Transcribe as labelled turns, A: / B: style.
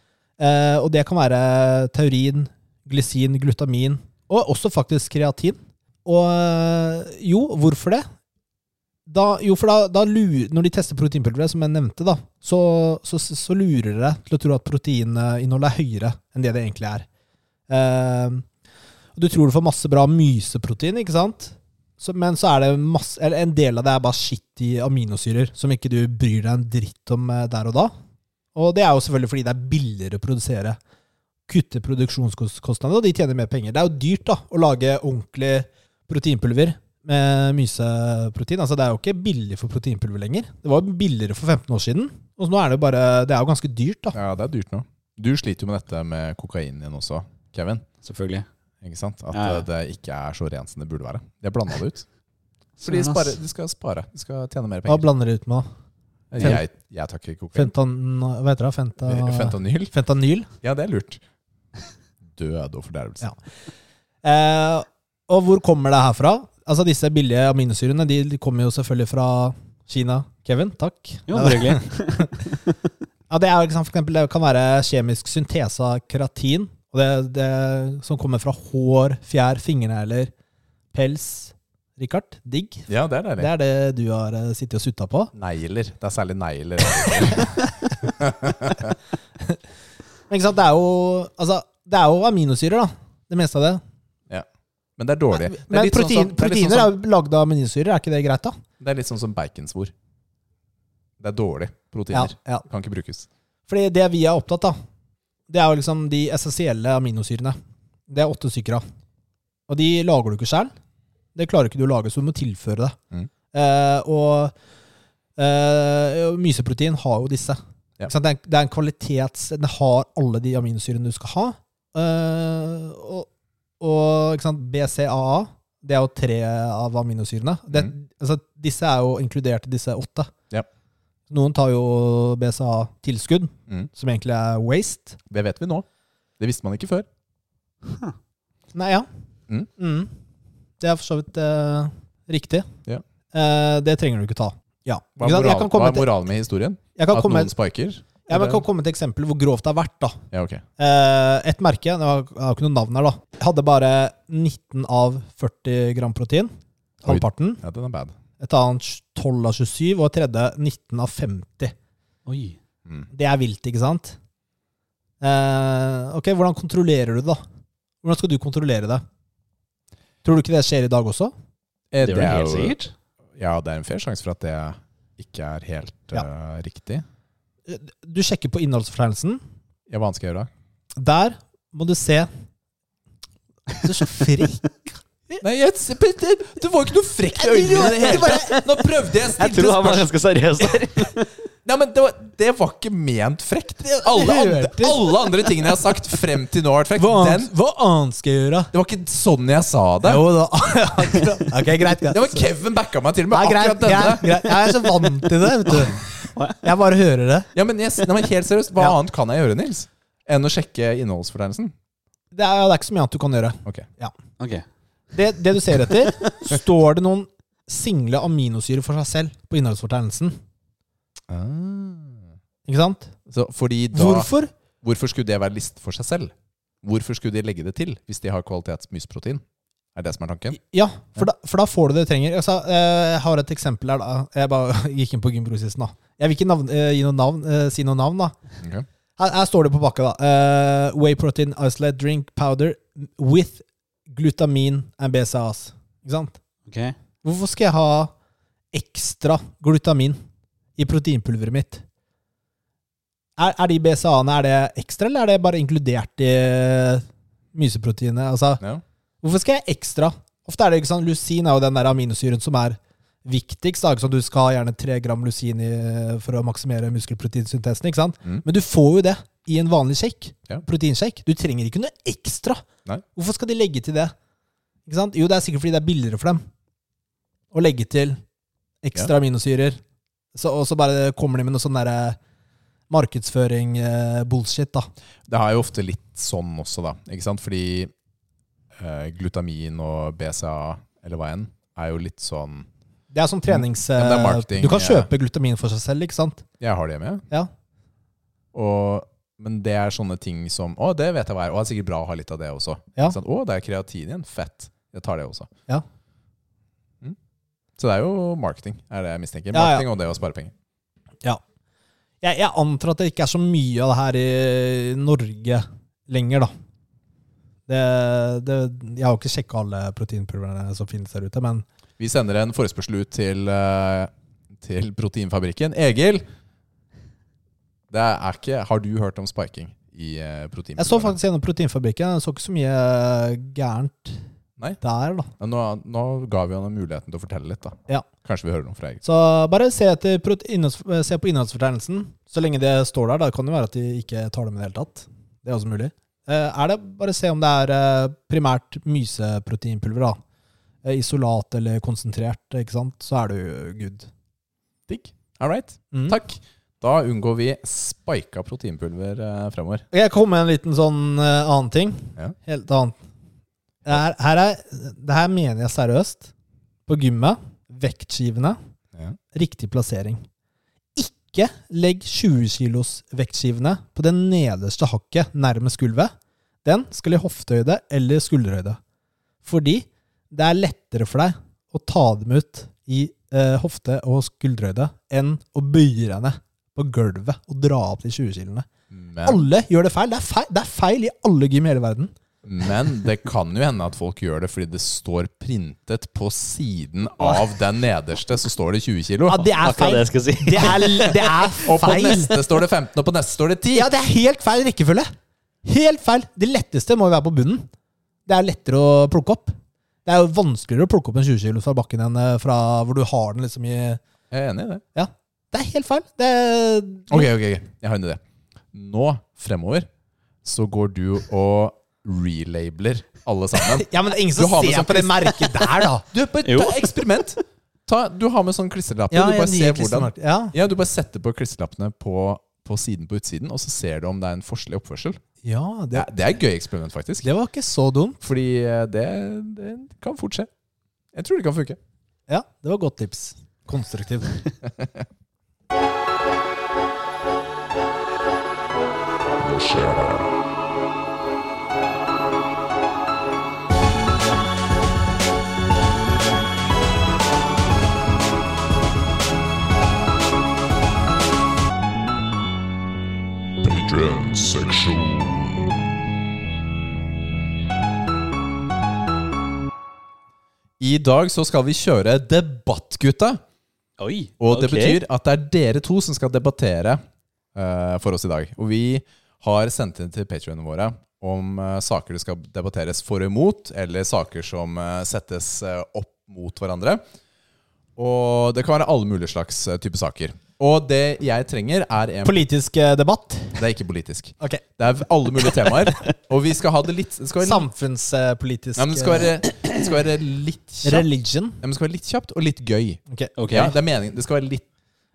A: Eh, og det kan være taurin, glysin, glutamin, og også faktisk kreatin. Og eh, jo, hvorfor det? Da, jo, for da, da lurer, når de tester proteinpulveret, som jeg nevnte, da, så, så, så lurer det til å tro at proteininnholdet er høyere enn det det egentlig er. Eh, og du tror du får masse bra myseprotein, ikke sant? Så, men så er det masse, eller en del av det er bare skittig aminosyrer som ikke du bryr deg en dritt om eh, der og da. Og det er jo selvfølgelig fordi det er billigere å produsere. Kutte produksjonskostnadene, og de tjener mer penger. Det er jo dyrt da, å lage ordentlig proteinpulver med myseprotein. Altså, det er jo ikke billig for proteinpulver lenger. Det var jo billigere for 15 år siden. Og så nå er det jo bare, det er jo ganske dyrt da.
B: Ja, det er dyrt nå. Du sliter jo med dette med kokain igjen også, Kevin.
C: Selvfølgelig.
B: Ikke sant? At
C: Ja, ja.
B: eh, det ikke er så rent som det burde være. De har blanda det ut. For de,
C: Søren, Sånn, ass.
B: sparer, de skal spare. De skal tjene mer
A: Hva
B: penger.
A: blander de ut med da?
B: Jeg, jeg tar ikke kokain. Eh,
A: Fentan, hva heter det? Fenta-
B: Fentanyl?
A: Fentanyl?
B: Ja, det er lurt. Død og fordervelse.
A: Ja. Eh, og hvor kommer det her fra? Altså Disse billige aminosyrene de, de kommer jo selvfølgelig fra Kina. Kevin, takk.
C: Jo, bare hyggelig.
A: Ja, det, er, jo ikke sant, for eksempel, det kan være kjemisk syntese av keratin, og det, det, som kommer fra hår, fjær, fingernegler, pels. Rikard, digg.
B: Ja, det er
A: Det
B: deilig.
A: er det du har eh, sittet og sutta på.
B: Negler. Det er særlig negler.
A: Men ikke sant, det er jo, altså, det er jo aminosyrer, da. Det meste av det.
B: Men det er dårlig. Det er
A: Men
B: litt sånn
A: protein,
B: som- det er litt
A: proteiner
B: sånn
A: er
B: som-
A: jo lagd av aminosyrer, er ikke det greit, da?
B: Det er litt sånn som baconsvor. Det er dårlig
A: Ja,
B: proteiner.
A: ja.
B: Kan ikke brukes.
A: Fordi det vi er opptatt av, det er jo liksom de essensielle aminosyrene. Det er åtte stykker av. Og de lager du ikke sjøl. Det klarer ikke du å lage, så du må tilføre det.
B: Mm.
A: Eh, og eh, og myseprotein har jo disse.
B: Ja.
A: Ikke sant? Det, er, en- det er en kvalitets... Den har alle de aminosyrene du skal ha. Eh, og og ikke sant? BCAA, det er jo tre av aminosyrene. Det,
B: Mm.
A: altså, disse er jo inkludert i disse åtte.
B: Ja.
A: Noen tar jo BCA-tilskudd,
B: Mm.
A: som egentlig er waste.
B: Det vet vi nå. Det visste man ikke før.
A: Nei, ja.
B: Mm.
A: Det er for så vidt eh, riktig.
B: Ja.
A: Eh, det trenger du ikke ta. Ja.
B: Hva
A: Ikke
B: er
A: sant? Jeg kan
B: moralen,
A: komme
B: hva er
A: til-
B: moralen med historien?
A: jeg kan
B: At
A: komme-
B: noen spiker?
A: ja, men jeg kan komme til et eksempel hvor grovt det har vært. da.
B: Ja, ok.
A: Eh, et merke, jeg har, jeg har ikke noe navn her, da. Jeg hadde bare 19 av 40 gram protein.
B: Oi.
A: Halvparten.
B: Ja, den er bad.
A: Et annet 12 av 27, og et tredje 19 av 50.
C: Oi.
B: Mm.
A: Det er vilt, ikke sant? Eh, ok, hvordan kontrollerer du det, da? Hvordan skal du kontrollere det? Tror du ikke det skjer i dag også?
B: Eh,
C: Det var det helt sikkert.
B: Ja, det er en fair sjanse for at det ikke er helt eh, riktig.
A: Du sjekker på innholdsfortegnelsen.
B: Ja, hva annet skal jeg gjøre da?
A: Der må du se Du er så frekk.
B: Nei, jeg, det var ikke noe frekt i
A: øynene i det hele
B: tatt! Nå prøvde jeg å
C: Jeg tror han var ganske seriøs der.
B: Nei, men det var, det var ikke ment frekt. Det- Alle andre,
A: hørtes.
B: alle andre tingene jeg har sagt frem til nå, har vært frekt.
A: Hva
B: Den,
A: annet, hva annet skal jeg gjøre?
B: det var ikke sånn jeg sa det.
A: Jo da. Akkurat. ok, greit. greit.
B: Det var Kevin backa meg til med
A: Nei, greit,
B: akkurat denne.
A: greit, greit. Jeg er så vant til det, vet du. Jeg bare hører det.
B: Ja, men, jeg, nei, men helt seriøst, Hva
A: Ja.
B: annet kan jeg gjøre, Nils? Enn å sjekke innholdsfortegnelsen?
A: Det er, det er ikke så mye annet du kan gjøre.
B: Ok.
C: Ok.
A: Det, det du ser etter, står det noen single aminosyrer for seg selv på innholdsfortegnelsen. Ah. Ikke sant?
B: Så fordi da, hvorfor?
A: Hvorfor?
B: skulle det være liste for seg selv? Hvorfor skulle de legge det til hvis de har kvalitetsmysprotein? Er det som er tanken?
A: Ja, for da, for da får du det du trenger. Altså, eh, jeg har et eksempel her. da. Jeg bare gikk inn på gymprosisten. da. Jeg vil ikke navn, eh, gi noen navn, eh, si noen navn, da.
B: Ok.
A: Her, her står det på pakka, da. Eh, whey protein isolate drink powder with glutamin and BCAAs. Ikke sant?
C: ok.
A: Hvorfor skal jeg ha ekstra glutamin i proteinpulveret mitt? Er, er de BCA-ene er det ekstra, eller er det bare inkludert i eh, myseproteinet? Altså,
B: Ja.
A: hvorfor skal jeg ekstra? Ofte er det ikke sånn, Lusin er jo den der aminosyren som er viktigst. Da. ikke sant? Du skal ha gjerne tre gram lusin i, for å maksimere muskelproteinsyntesen. ikke sant?
B: Mm.
A: Men du får jo det i en vanlig shake.
B: Ja.
A: Proteinshake. Du trenger ikke noe ekstra.
B: Nei.
A: Hvorfor skal de legge til det? Ikke sant? Jo, det er sikkert fordi det er billigere for dem å legge til ekstra aminosyrer. Så, og så bare kommer de med noe sånn derre markedsføring-bullshit, da.
B: Det er jo ofte litt sånn også, da. Ikke sant? Fordi eh, glutamin og BCA, eller hva enn, er jo litt sånn
A: Det er sånn trenings...
B: Ja, men det er marketing,
A: du kan
B: ja.
A: kjøpe glutamin for seg selv, ikke sant?
B: Jeg har det hjemme, jeg.
A: Ja.
B: Og, men det er sånne ting som Å, det vet jeg hva er. Og det er sikkert bra å ha litt av det også.
A: Ja.
B: Ikke sant? Å, det er kreatin igjen. Fett. Jeg tar det også.
A: Ja.
B: Mm. Så det er jo marketing, er det jeg mistenker.
A: Ja, ja.
B: Marketing og det å spare penger.
A: Jeg, jeg antar at det ikke er så mye av det her i Norge lenger, da. Det, det, jeg har jo ikke sjekka alle proteinpulverne som finnes der ute, men
B: Vi sender en forespørsel ut til, eh, til Proteinfabrikken. Egil! Det er ikke Har du hørt om spiking i eh, protein?
A: jeg så faktisk gjennom proteinfabrikken. Jeg så ikke så mye gærent
B: Nei.
A: der, da.
B: Ja, Nå, nå ga vi han muligheten til å fortelle litt, da.
A: Ja.
B: Kanskje vi hører noe fra Egil.
A: Så bare se, etter, prote- innholds- se på innholdsfortegnelsen. Så lenge det står der, da kan det være at de ikke tar det med i det hele tatt. Det er også mulig. Eh, Er det bare se om det er eh, primært myseproteinpulver, da. Eh, Isolat eller konsentrert, ikke sant. Så er du good.
B: Digg. All right.
A: Mm.
B: Takk. Da unngår vi spika proteinpulver eh, fremover.
A: Jeg kom med en liten sånn eh, annen ting.
B: Ja.
A: Helt annet. Det her, her er, det her mener jeg seriøst. På gymmet, vektskivene,
B: Ja.
A: riktig plassering. Ikke legg 20 kilos vektskivene på det nederste hakket nærmest gulvet. Den skal i hoftehøyde eller skulderhøyde. Fordi det er lettere for deg å ta dem ut i eh, hofte- og skulderhøyde enn å bøye deg ned på gulvet og dra opp de 20 kilene.
B: Men,
A: Alle gjør det feil. Det er feil, det er feil i alle gym i hele verden.
B: men det kan jo hende at folk gjør det fordi det står printet på siden av den nederste, så står det 20 kilo.
A: Ja, det er
C: Akkurat
A: feil.
C: det jeg skulle si.
A: Det er, det er
B: Og på
A: feil.
B: neste står det 15, og på neste står det 10.
A: Ja, det er helt feil rekkefølge. Helt feil. Det letteste må jo være på bunnen. Det er lettere å plukke opp. Det er jo vanskeligere å plukke opp en 20 kilo fra bakken enn eh, fra hvor du har den liksom i
B: Jeg er enig i det.
A: Ja. Det er helt feil. Det er,
B: Ok, ok, ok. jeg har en idé. Nå fremover så går du og relabler alle sammen.
A: Ja, men det er ingen
B: Du
A: som
B: har med
A: ser
B: sånn
A: på det merket der, da.
B: Du, bare
C: Jo.
B: ta eksperiment! Ta, du har med sånn klistrelapper. du bare ser hvordan
A: Ja.
B: Ja, du bare setter på klisterlappene på, på siden på utsiden, og så ser du om det er en forskjellig oppførsel.
A: ja,
B: Det
A: det,
B: er, det er et gøy eksperiment, faktisk.
A: det var ikke så dumt.
B: Fordi eh, det, det kan fort skje. Jeg tror det kan funke.
A: Ja, det var godt tips. Konstruktiv.
D: Patreon section.
B: I dag så skal vi kjøre Debatt, gutta.
C: Oi.
B: Og det
C: ok.
B: betyr at det er dere to som skal debattere eh, for oss i dag. Og vi har sendt inn til patrionene våre om eh, saker det skal debatteres for og imot, eller saker som eh, settes eh, opp mot hverandre. Og det kan være alle mulige slags eh, type saker. Og det jeg trenger, er en
A: Politisk eh, debatt.
B: Det er ikke politisk.
A: Ok.
B: Det er alle mulige temaer. Og vi skal ha det litt det skal være,
A: Samfunnspolitisk
B: ja, men det skal være, det skal være litt
A: eh,
B: kjapt.
A: Religion.
B: Ja, men det skal være litt kjapt og litt gøy.
A: Ok.
C: Ok.
B: Ja, det er meningen. Det skal være litt